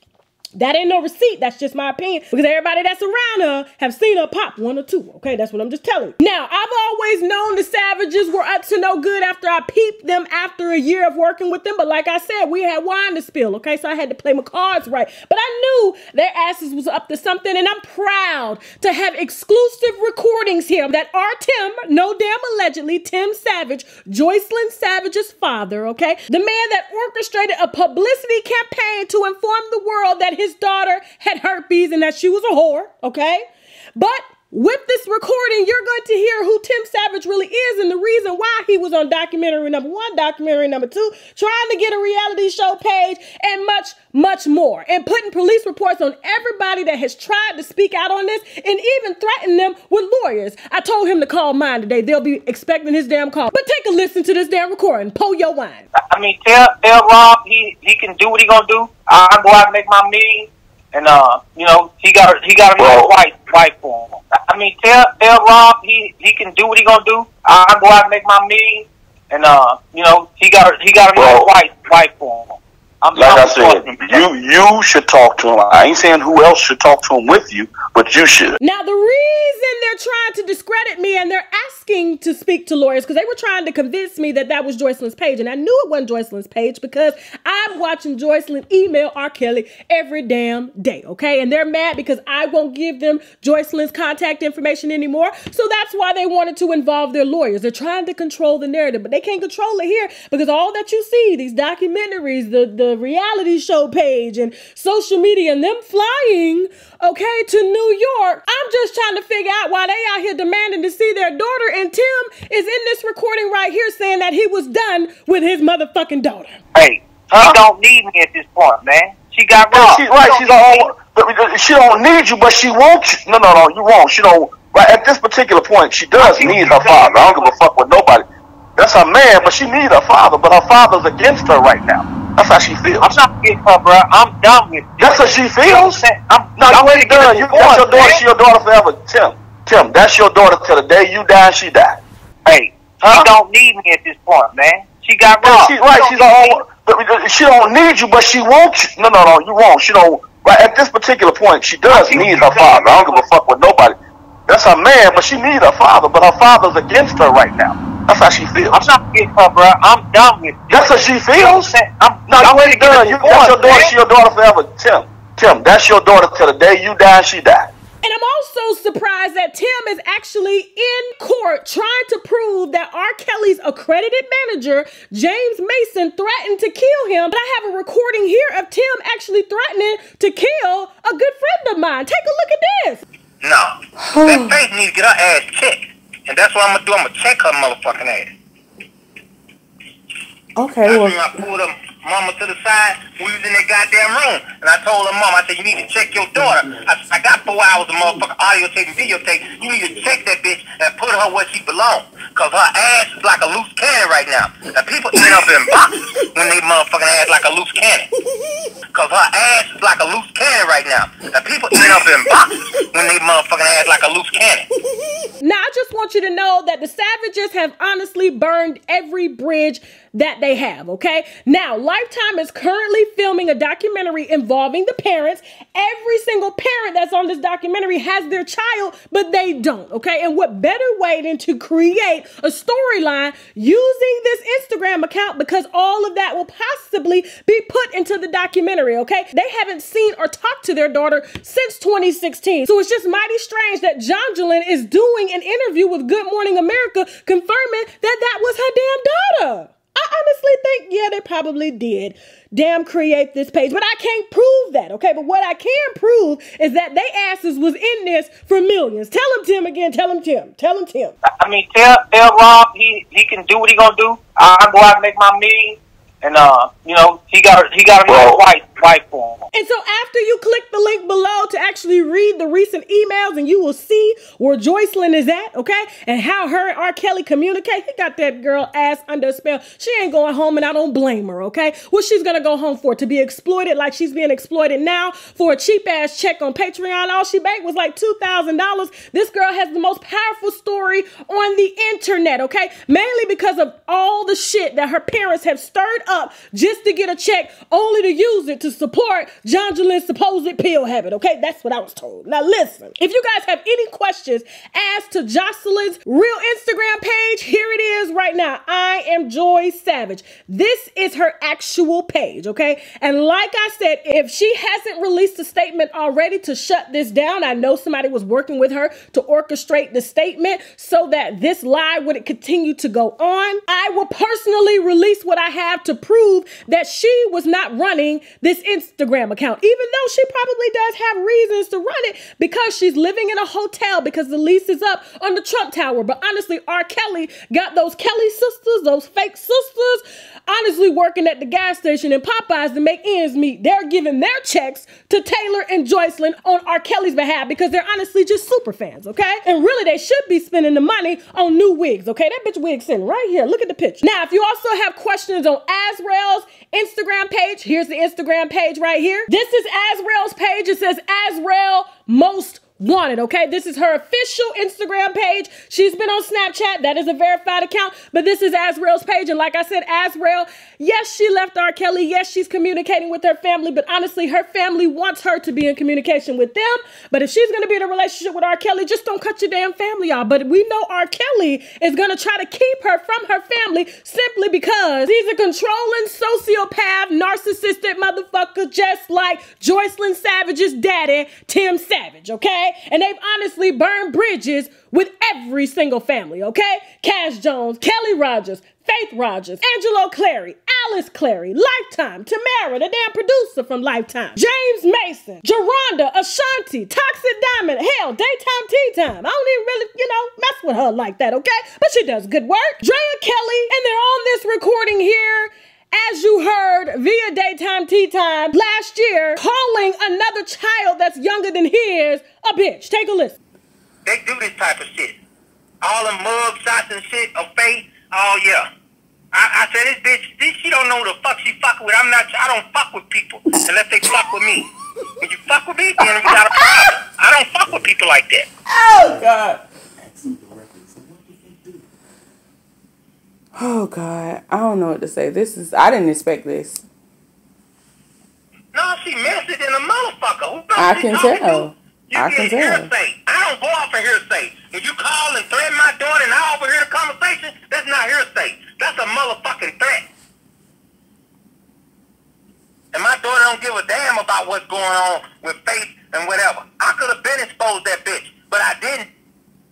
That ain't no receipt. That's just my opinion. Because everybody that's around her have seen her pop one or two. Okay, that's what I'm just telling you. Now, I've always known the Savages were up to no good after I peeped them after a year of working with them. But like I said, we had wine to spill. Okay, so I had to play my cards right. But I knew their asses was up to something, and I'm proud to have exclusive recordings here that are Tim, no damn allegedly, Tim Savage, Joycelyn Savage's father. Okay, the man that orchestrated a publicity campaign to inform the world that his his daughter had herpes and that she was a whore, okay? But with this recording, you're going to hear who Tim Savage really is and the reason why he was on documentary number one, documentary number two, trying to get a reality show page, and much, much more. And putting police reports on everybody that has tried to speak out on this and even threaten them with lawyers. I told him to call mine today. They'll be expecting his damn call. But take a listen to this damn recording. Pull your wine. I mean, tell tell Rob he he can do what he gonna do. I go out and make my million, and uh, you know, he got he got a nice wife wife for him. I mean, tell tell Rob he he can do what he gonna do. I go out and make my million, and uh, you know, he got he got a nice Bro. wife wife for him. I'm, Like I said, him. you you should talk to him. I ain't saying who else should talk to him with you, but you should. Now, the reason they're trying to discredit me and they're asking to speak to lawyers because they were trying to convince me that that was Joycelyn's page. And I knew it wasn't Joycelyn's page because I'm watching Joycelyn email R. Kelly every damn day, okay? And they're mad because I won't give them Joycelyn's contact information anymore. So that's why they wanted to involve their lawyers. They're trying to control the narrative, but they can't control it here because all that you see, these documentaries, the, the reality show page, and social media, and them flying, okay, to New York. I'm just trying to figure out why they out here demanding to see their daughter. And Tim is in this recording right here saying that he was done with his motherfucking daughter. Hey, she don't need me at this point, man. She got Right, robbed. she, right, she's all, but she don't need you, but she wants you. No, no, no, you won't. She don't. Right at this particular point, she does need her father. I don't give a fuck with nobody. That's her man, but she needs her father. But her father's against her right now. That's how she feels. I'm not getting her, bro. I'm done with this. That's how she feels. I'm, No, I'm you ain't done. You, that's your daughter. man. She your daughter forever. Tim, Tim, that's your daughter till the day you die. She die. Hey, Huh? she don't need me at this point, man. She got Right, robbed. she, right, She she's don't need me. all. But she don't need you, but she wants you. No, no, no, you won't. She don't. Right at this particular point, she does need her father. I don't give a fuck with nobody. That's her man, but she needs her father. But her father's against her right now. That's how she feels. I'm not getting her, bro. I'm done with this. That's how she feels. I'm, No, I'm you ready ain't to get done. You, that's your daughter. man. She your daughter forever. Tim, Tim, that's your daughter till the day you die. She die. And I'm also surprised that Tim is actually in court trying to prove that R. Kelly's accredited manager, James Mason, threatened to kill him. But I have a recording here of Tim actually threatening to kill a good friend of mine. Take a look at this. No. that Faith needs to get her ass checked. And that's what I'm gonna do. I'm gonna check her motherfucking ass. Okay, I well, I pulled her mama to the side. We was in that goddamn room. And I told her mom, I said, you need to check your daughter. I, I got four hours of motherfucking audio tape and videotape. You need to check that bitch and put her where she belongs. Cause her ass is like a loose cannon right now. Now people end up in boxes when they motherfucking ass like a loose cannon. Cause her ass is like a loose cannon right now. Now people end up in boxes when they motherfucking ass like a loose cannon. Now, I just want you to know that the Savages have honestly burned every bridge that they have, okay? Now, Lifetime is currently filming a documentary involving the parents. Every single parent that's on this documentary has their child, but they don't, okay? And what better way than to create a storyline using this Instagram account because all of that will possibly be put into the documentary, okay? They haven't seen or talked to their daughter since 2016. So it's just mighty strange that Jonjelyn is doing an interview with Good Morning America confirming that that was her damn daughter. I honestly think, yeah, they probably did. Damn, create this page, but I can't prove that, okay? But what I can prove is that they asses was in this for millions. Tell him Tim again. Tell him Tim. Tell him Tim. I mean, tell tell Rob he he can do what he gonna do. I go out make my million, and uh, you know, he got he got a nice wife wife for him. And so after you click the link below to actually read the recent emails, and you will see where Joycelyn is at, okay, and how her and R. Kelly communicate. He got that girl ass under a spell. She ain't going home, and I don't blame her, okay. What she's gonna go home for? To be exploited like she's being exploited now for a cheap ass check on Patreon. All she banked was like two thousand dollars. This girl has the most powerful story on the internet, okay, mainly because of all the shit that her parents have stirred up just to get a check, only to use it to support Jonjelyn's supposed pill habit. Okay, that's what I was told. Now listen, if you guys have any questions as to Joycelyn's real Instagram page, here it is right now. I am Joy Savage. This is her actual page. Okay, and like I said, if she hasn't released a statement already to shut this down, I know somebody was working with her to orchestrate the statement so that this lie would continue to go on. I will personally release what I have to prove that she was not running this Instagram account, even though she probably does have reasons to run it because she's living in a hotel because the lease is up on the Trump Tower. But honestly, R. Kelly got those Kelly sisters, those fake sisters, honestly working at the gas station and Popeyes to make ends meet. They're giving their checks to Taylor and Joycelyn on R. Kelly's behalf because they're honestly just super fans, okay? And really, they should be spending the money on new wigs, okay? That bitch wig sitting right here. Look at the picture. Now, if you also have questions on Azriel's Instagram page, here's the Instagram page right here. This is Azriel's page. It says Azriel Most Wanted, okay? This is her official Instagram page. She's been on Snapchat. That is a verified account. But this is Azriel's page. And like I said, Azriel, yes, she left R. Kelly. Yes, she's communicating with her family. But honestly, her family wants her to be in communication with them. But if she's going to be in a relationship with R. Kelly, just don't cut your damn family off. But we know R. Kelly is going to try to keep her from her family simply because he's a controlling sociopath, narcissistic motherfucker, just like Joycelyn Savage's daddy, Tim Savage, okay? And they've honestly burned bridges with every single family, okay? Cash Jones, Kelly Rogers, Faith Rogers, Angelo Clary, Alice Clary, Lifetime, Tamara, the damn producer from Lifetime, James Mason, Jerhonda, Ashanti, Toxic Diamond, hell, Daytime Tea Time. I don't even really, you know, mess with her like that, okay? But she does good work. Drea Kelly, and they're on this recording here as you heard via Daytime Tea Time last year, calling another child that's younger than his a bitch. Take a listen. They do this type of shit. All the mug shots and shit of faith. Oh yeah. I, I said this bitch, this she don't know who the fuck she fucking with. I'm not. I don't fuck with people unless they fuck with me. When you fuck with me, then we got a problem. I don't fuck with people like that. Oh God. Oh God, I don't know what to say. This is I didn't expect this. No, she messy than a motherfucker. Who I can tell. to? You I get can tell. hearsay. I don't go off of hearsay. When you call and threaten my daughter and I overhear the conversation, that's not hearsay. That's a motherfucking threat. And my daughter don't give a damn about what's going on with faith and whatever. I could have been exposed that bitch, but I didn't.